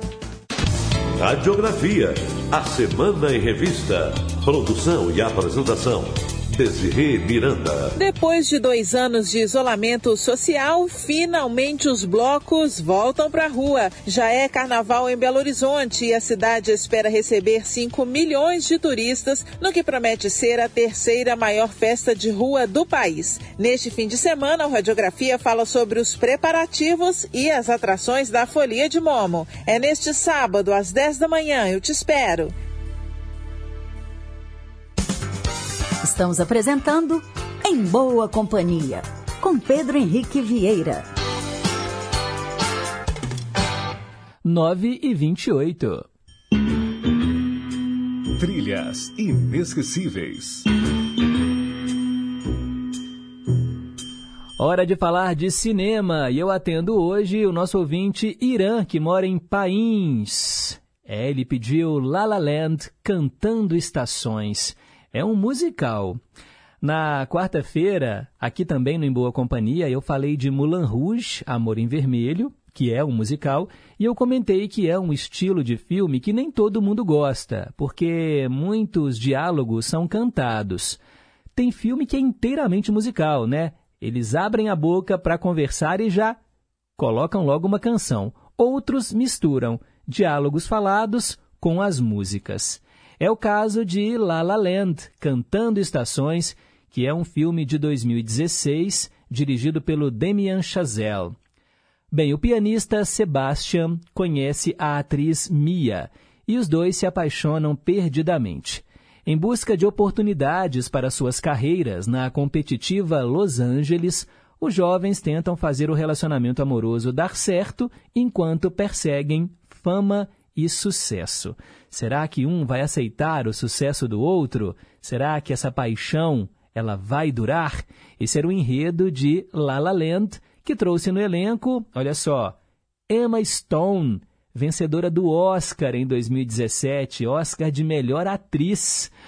Radiografia, a Semana em Revista. Produção e apresentação. Desirê Miranda. Depois de dois anos de isolamento social, finalmente os blocos voltam para a rua. Já é carnaval em Belo Horizonte e a cidade espera receber 5 milhões de turistas, no que promete ser a terceira maior festa de rua do país. Neste fim de semana, o Radiografia fala sobre os preparativos e as atrações da Folia de Momo. É neste sábado, às 10 da manhã. Eu te espero. Estamos apresentando Em Boa Companhia, com Pedro Henrique Vieira. 9 e 28. Trilhas inesquecíveis. Hora de falar de cinema e eu atendo hoje o nosso ouvinte Irã, que mora em Pains. É, ele pediu La La Land cantando estações. É um musical. Na quarta-feira, aqui também no Em Boa Companhia, eu falei de Moulin Rouge, Amor em Vermelho, que é um musical, e eu comentei que é um estilo de filme que nem todo mundo gosta, porque muitos diálogos são cantados. Tem filme que é inteiramente musical, né? Eles abrem a boca para conversar e já colocam logo uma canção. Outros misturam diálogos falados com as músicas. É o caso de La La Land, Cantando Estações, que é um filme de 2016, dirigido pelo Damien Chazelle. Bem, o pianista Sebastian conhece a atriz Mia e os dois se apaixonam perdidamente. Em busca de oportunidades para suas carreiras na competitiva Los Angeles, os jovens tentam fazer o relacionamento amoroso dar certo enquanto perseguem fama e sucesso. Será que um vai aceitar o sucesso do outro? Será que essa paixão ela vai durar? Esse era o enredo de La La Land, que trouxe no elenco, olha só, Emma Stone, vencedora do Oscar em 2017, Oscar de melhor atriz.